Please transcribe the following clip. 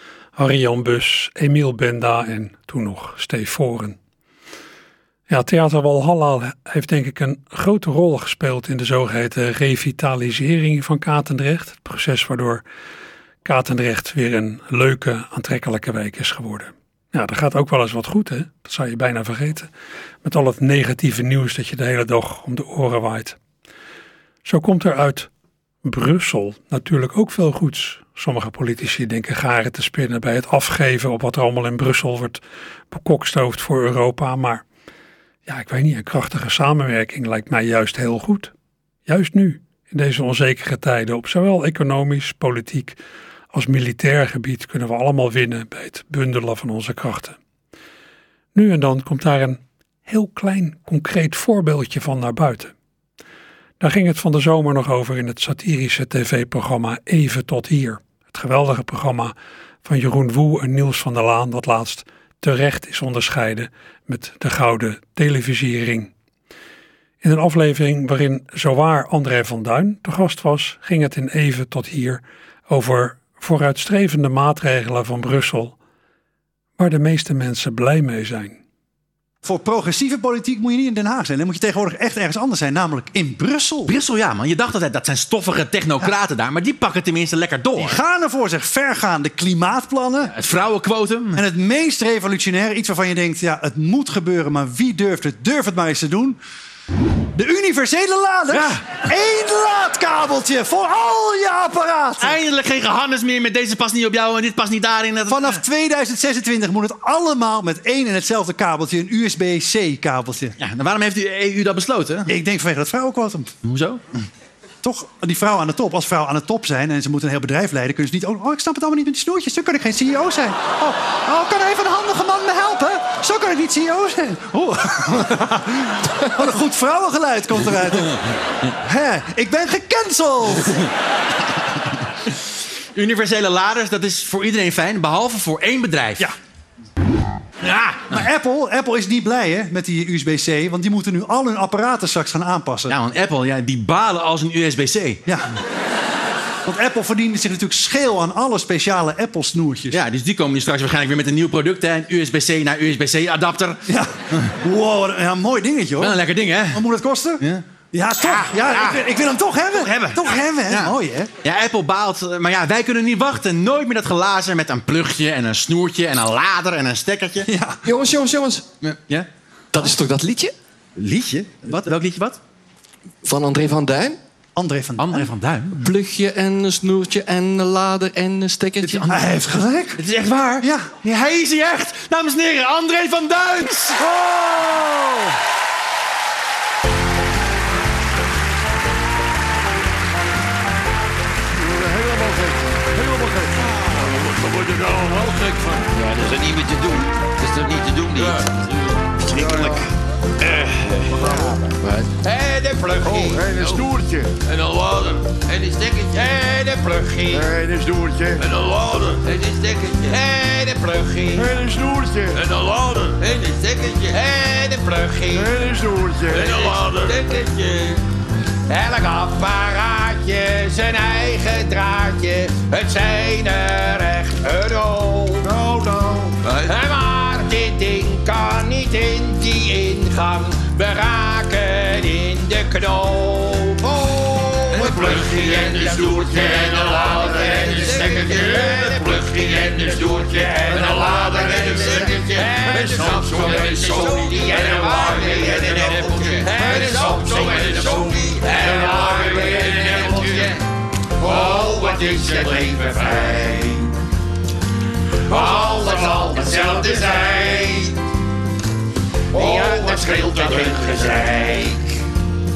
Harry-Jan Bus, Emiel Benda en toen nog Steve Voren. Ja, Theater Walhalla heeft denk ik een grote rol gespeeld in de zogeheten revitalisering van Katendrecht. Het proces waardoor Katendrecht weer een leuke, aantrekkelijke wijk is geworden. Ja, er gaat ook wel eens wat goed, hè? Dat zou je bijna vergeten. Met al het negatieve nieuws dat je de hele dag om de oren waait. Zo komt er uit Brussel natuurlijk ook veel goeds. Sommige politici denken garen te spinnen bij het afgeven op wat er allemaal in Brussel wordt bekokstoofd voor Europa. Maar ja, ik weet niet, een krachtige samenwerking lijkt mij juist heel goed. Juist nu, in deze onzekere tijden, op zowel economisch, politiek als militair gebied kunnen we allemaal winnen bij het bundelen van onze krachten. Nu en dan komt daar een heel klein concreet voorbeeldje van naar buiten. Daar ging het van de zomer nog over in het satirische tv-programma Even tot hier. Het geweldige programma van Jeroen Woe en Niels van der Laan, dat laatst terecht is onderscheiden met de Gouden Televisiering. In een aflevering waarin zowaar André van Duin te gast was, ging het in Even tot hier over vooruitstrevende maatregelen van Brussel, waar de meeste mensen blij mee zijn. Voor progressieve politiek moet je niet in Den Haag zijn. Dan moet je tegenwoordig echt ergens anders zijn, namelijk in Brussel. Brussel, ja man. Je dacht altijd, dat zijn stoffige technocraten daar. Maar die pakken tenminste lekker door. Die gaan ervoor, zeg. Vergaande klimaatplannen. Het vrouwenquotum. En het meest revolutionair, iets waarvan je denkt... ja, het moet gebeuren, maar wie durft het? Durf het maar eens te doen. De universele lader. Ja. Eén laadkabeltje voor al je apparaten. Eindelijk geen gehannes meer met deze past niet op jou en dit past niet daarin. Dat- Vanaf 2026 moet het allemaal met één en hetzelfde kabeltje. Een USB-C kabeltje. Ja, waarom heeft de EU dat besloten? Ik denk vanwege dat vrouwenquotum. Hoezo? Toch, die vrouwen aan de top. Als vrouwen aan de top zijn en ze moeten een heel bedrijf leiden... kunnen ze niet... Oh, ik snap het allemaal niet met die snoertjes. Zo kan ik geen CEO zijn. Oh, oh kan even een handige man me helpen? Zo kan ik niet CEO zijn. Oh. Wat een goed vrouwengeluid komt eruit. Hè, ik ben gecanceld. Universele laders, dat is voor iedereen fijn, behalve voor één bedrijf. Ja. Ja, Maar Apple, Apple is niet blij hè, met die USB-C... want die moeten nu al hun apparaten straks gaan aanpassen. ja want Apple, ja, die balen als een USB-C. Ja. Want Apple verdiende zich natuurlijk scheel aan alle speciale Apple-snoertjes. Ja, dus die komen nu straks waarschijnlijk weer met een nieuw product, hè? Een USB-C naar USB-C adapter. Ja. Wow, een, ja, mooi dingetje hoor. Wel een lekker ding, hè? Wat moet het kosten? Ja. Ja, toch. Ja, ja. Ik, wil, ik wil hem toch hebben. Toch hebben. Toch hebben, hè? Mooi, hè? Ja, Apple baalt, eh, maar ja, wij kunnen niet wachten. Nooit meer dat glazen met een plugje en een snoertje en een lader en een stekkertje. Ja. Jongens, jongens, jongens. Ja? Dat is toch dat liedje? Liedje? Wat? Welk liedje wat? Van André van Duin? André van André van Duin. Plugje en een snoertje en een lader en een stekkertje. Hij heeft gelijk. Het is echt waar? Ja. Ja, hij is hier echt. Dames en heren, André van Duins. Oh! Wel gek van. Ja, dat is er niet meer te doen. Dat is toch niet te doen, niet? Schrikkelijk. Hé, de pluggie. Oh, en een snoertje. En een lader. En een stekkertje. Hé, de pluggie. En een snoertje. En een lader. En een stekkertje. Hé, de pluggie. En een snoertje. En een lader. En een stekkertje. Hé, de pluggie. En een snoertje. En een lader. Stekkertje. Elk apparaatje zijn eigen draadje. Het zijn er echt een hoop. Nou, nou. Maar dit ding kan niet in die ingang. We raken knoop. Oh, een plugje en een stoertje en een lader en een stekkertje. Een plugje en een stoertje en een lader en een stekkertje. Een Samsung en een Sony en een Huawei en een appeltje. En een Samsung en een wat is het leven fijn. Alles zal hetzelfde zijn. Oh, wat scheelt dat een gezeik.